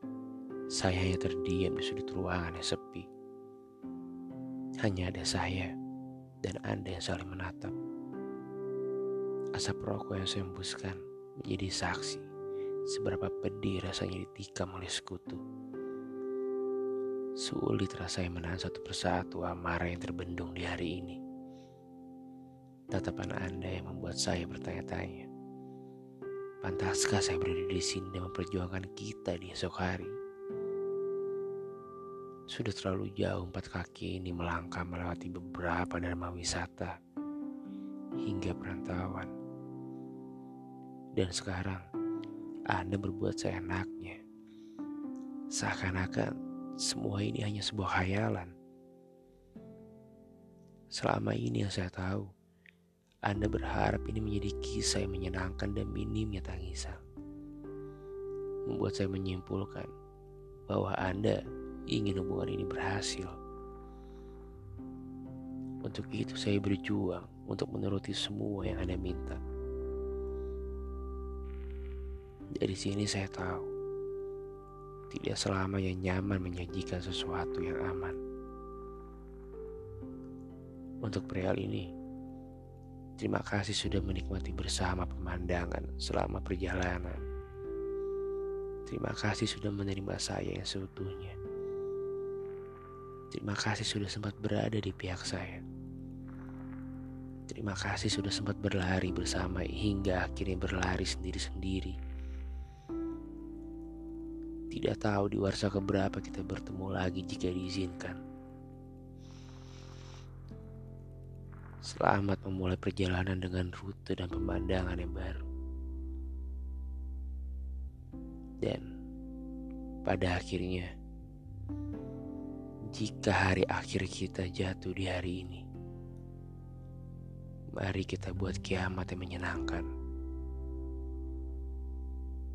saya hanya terdiam di sudut ruangan yang sepi. Hanya ada saya dan Anda yang saling menatap. Asap rokok yang saya hembuskan menjadi saksi seberapa pedih rasanya ditikam oleh sekutu. Sulit rasanya menahan satu persatu amarah yang terbendung di hari ini. Tatapan Anda yang membuat saya bertanya-tanya. Pantaskah saya berada di sini dan memperjuangkan kita di esok hari? Sudah terlalu jauh empat kaki ini melangkah melewati beberapa dharma wisata hingga perantauan dan sekarang Anda berbuat seenaknya. Seakan-akan semua ini hanya sebuah khayalan. Selama ini yang saya tahu, Anda berharap ini menjadi kisah yang menyenangkan dan minimnya tangisan. Membuat saya menyimpulkan bahwa Anda ingin hubungan ini berhasil. Untuk itu saya berjuang untuk menuruti semua yang Anda minta. Dari sini saya tahu, tidak selamanya nyaman menyajikan sesuatu yang aman. Untuk perihal ini, terima kasih sudah menikmati bersama pemandangan selama perjalanan. Terima kasih sudah menerima saya yang seutuhnya. Terima kasih sudah sempat berada di pihak saya. Terima kasih sudah sempat berlari bersama hingga akhirnya berlari sendiri-sendiri. Tidak tahu di warsa keberapa kita bertemu lagi jika diizinkan. Selamat memulai perjalanan dengan rute dan pemandangan yang baru. Dan pada akhirnya, jika hari akhir kita jatuh di hari ini, mari kita buat kiamat yang menyenangkan.